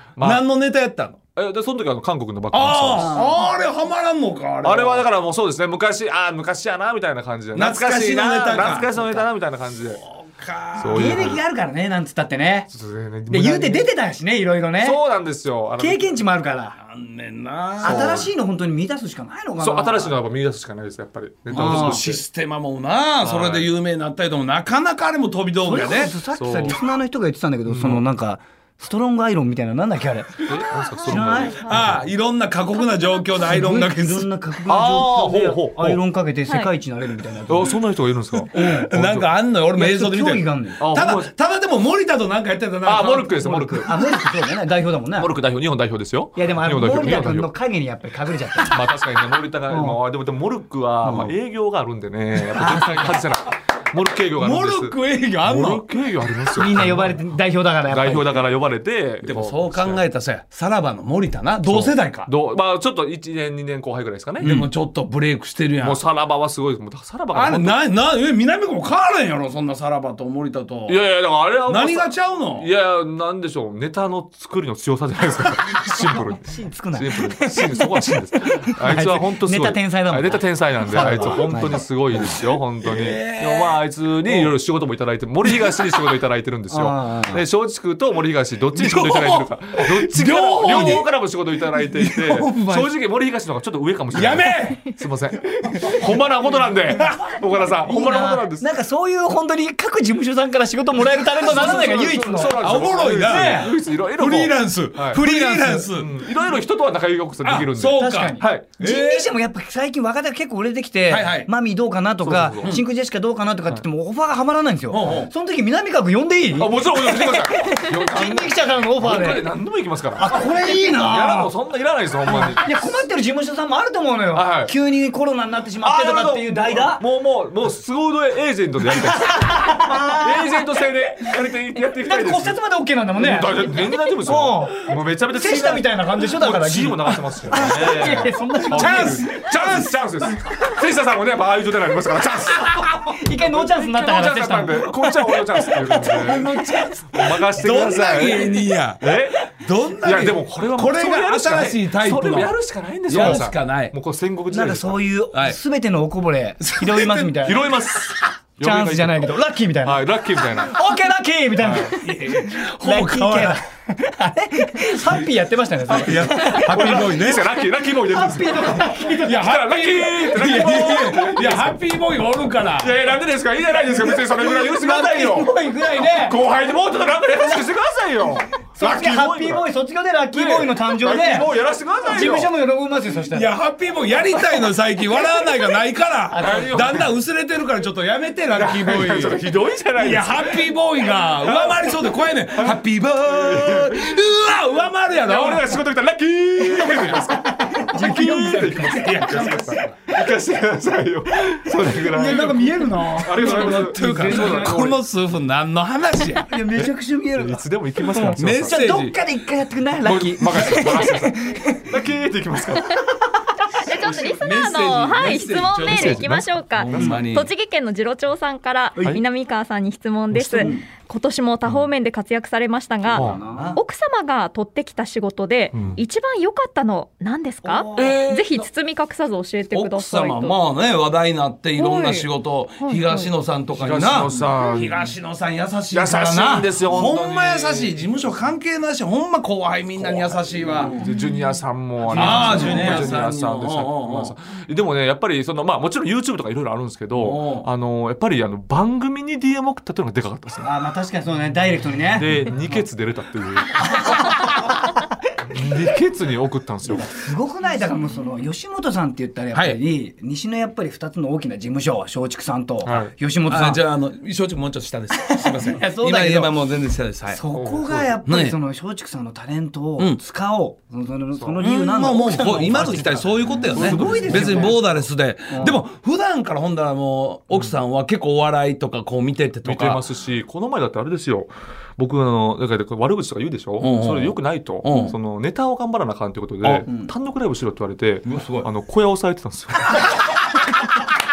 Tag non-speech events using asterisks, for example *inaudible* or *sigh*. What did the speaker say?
まあ何のネタやったのえで、その時はあの韓国のバックダンサーですああ、あれはまらんのか、あれあれはだからもうそうですね、昔、ああ、昔やな、みたいな感じで。懐かしのネタか懐かしのネタな、みたいな感じで。そういう芸歴があるからね、なんつったってね。で、言うて出てたしね、いろいろね。そうなんですよ。あの経験値もあるから。あんねんな。新しいの本当に見出すしかないのかな。そう、新しいのはやっぱ見出すしかないです、やっぱり。ネタあをの作シってステマもな、それで有名になったりとも、なかなかあれも飛び道そ具れやこね。そさっきそさ、うリスナーの人が言ってたんだけど、そのなんか、ストロングアイロンみたいな、なんだっけあれ。えなんですかそ知れらないああ、いろんな過酷な状況でアイロンがけいろすん。な過酷な状況であーほうほうほうアイロンかけて世界一になれるみたいな。あそんな人がいるんですか *laughs* なんかあんのよ、俺も映像で見いてや競技るがあんのよ。あたほんまだ、ただでも森田となんかやってたな。あ、モルックです、モルック。あ、モルクそうだね。代表だもんねモ。ルック代表、日本代表ですよ。いやでもあの日本森代表田君日本代の表影にやっぱり隠れちゃった。まあ確かにね、森田が、まあでも、でもモルックは、まあ営業があるんでね、やっぱ絶対に外せない。モルック営業があるんモでルす。ック営業あんモルのック営業ありますよ。みんな呼ばれて代表だから *laughs* やっぱり。代表だから呼ばれて。でもそう考ええたらさ、さらばの森田な、同世代か。どうまあちょっと1年、2年後輩ぐらいですかね。でもちょっとブレイクしてるやんもう。さらばはすごいです。もうさらばがあれ、本当な、な、え、南区も変わらんやろ、そんなさらばと森田と。いやいや、だからあれはもう何がちゃうのいや、なんでしょう。ネタの作りの強さじゃないですか。シンプルに。シンつくなプルに。シンそこはシンです。あいつは本当すごネい。タ天才だもんなネタ天才なんで、あいつ本当にすごいですよ、本当に。でもまあ、あいつにいろいろ仕事もいただいて、森東に仕事いただいてるんですよあ。で、松竹と森東、どっちに仕事いただいてるか。どっちから両方両方からも仕事いただいていて、正直森東の方がちょっと上かもしれなやい。めすいません。ほんまなことなんで、岡田さん。ほんまなことなんです。なんかそういう本当に各事務所さんから仕事もらえるタレントなんだが唯一の。そうなんであすよおもろいなね唯一いろいろフこうリーランス、はいフリーランス。うんいろいろ人とは仲良くできるんで。そう確かかに。はい。人力車もやっぱ最近若手が結構売れてきて、はいはいマミーどうかなとかそうそうそう真空ジェシカどうかなとかって言ってもオファーがはまらないんですよ、うんうんその時南角呼んでいいあ、人もちろん、もちろん、来てください。よ力車からのオファ僕ーでで何でも行きますから。あこれいいいやらもなうそんないらないです、ほんまに。いや困ってる事務所さんもあると思うのよ、はいはい急にコロナになってしまってとかっていう代あ打もう、もう、もう、スゴ腕エージェントでやりたいです。エージェント制でやりたい、やっていきだたっいてです。骨折まで OK なんだもんねだ全然大丈夫ですよ。もうめちゃめちゃセシタみたいな感じでしょだからチーム流してますしね。いやいやそんなチ一ャンスチャンスチャンスです。セシタさんもね、やっぱああいう状態になりますから、チャンス回ノーチャンスになったこかっらちセはチャシンスなタもんで、こっちは俺のチャンスっていう感じで。お任せてくどだんなさい。芸人や。えどんな芸人 *laughs* いやでもこれはもうこれそやがるしかな新しいタイプそれの。をやるしかないんですよやる皆さんしかないもうこれ戦国時な代んでかすかそういうはい全てのおこぼれ拾いますみたいな拾いますチャンスじゃないけどラッキーみたいなはいラッキーみたいなオッケーラッキーみたいな。ほぼ変わらないラッキー系だ。あれハッピーやってましたね。それいやハッピーボーイねです。からラッキーラッキーも入れるんですよいやハッピーラッキーってラッキーいやいや、ハッピーボーイがおる *laughs* から。いやいやなんでですかいいじゃないですか別にそれぐらい許してくださいよボーイぐらいね。後輩にもうちょっと頑張って優しくしてくださいよハッピーボーイイ卒業でラッキーボーイの誕生ラッキでー。ボーイやらせてくだ事さいよ務所も喜びますよ。そしたいら。や、ハッピーボーイやりたいの最近、笑わないがない *laughs* から。何をだんだん薄れてるから、ちょっとやめて、ラッキーボいや *laughs* それーひどいじゃないイ。いでや、すかハッピーボーイが上回りそうで怖いねん。ハッピーボーイ。うわ、上回るやいや俺らろ。が仕事来たらラッキーって言いますかラッキーボーイみたいな。いや、行かしてくださいよそれぐらいなんか見えるな。ありがとうございますというか全然俺、この数分何の話や。いやめちゃくちゃ見えるいな。つでも行きますからメッじセゃあどっージ。かで一回やってくんないラッキー。任せて任せてラッキーって行きますからえちょっとリスナーのメッセージはいメッセージ質問メールいきましょうかほんまに栃木県の次郎長さんから南川さんに質問です今年も多方面で活躍されましたが奥様が取ってきた仕事でん一番良かったの何ですかぜひ包み隠さず教えてくだ奥さい様、とまあね、話題になって、いろんな仕事、東野さんとかにな。さ東野さん優しいからな優しいんですよ本当ほにんま優しい事務所関係なしほんま後輩みんなに優しいわでジュニアさんもあージュニアジュニアさんジュニアさんでおうおうおうさでもねやっぱりそのまあもちろん YouTube とかいろいろあるんですけおどうあのやっぱりあの番組に DM 送ったっていうのがでかかったですねあまあ確かにそうねダイレクトにね。で二ケツ出れたっていう二ケツに送ったんですよ。すごくないだからもうその吉本さんって言ったらやっぱり、西のやっぱり2つの大きな事務所松竹さんとはい吉本さあん、じゃああの正直もうちょっと下です。すみま *laughs* せん。いやそうだけど今今もう全然下です。はい。そこがやっぱねりその松竹さんのタレントを使おう、そのその理由まなあんだもうこう今の時代そういうことよね。すごいですよね別にボーダーレスで。でも普段からほんだらもう奥さんは結構お笑いとかこう見ててと見てまか。すし、この前だってあれですよ。僕あのなんか悪口とか言うでしょ。んうんそれ良くないと、うんそのネタを頑張らなあかんということで、単独ライブしろって言われて、あの小屋を押されてたん *laughs* ですよ。マジです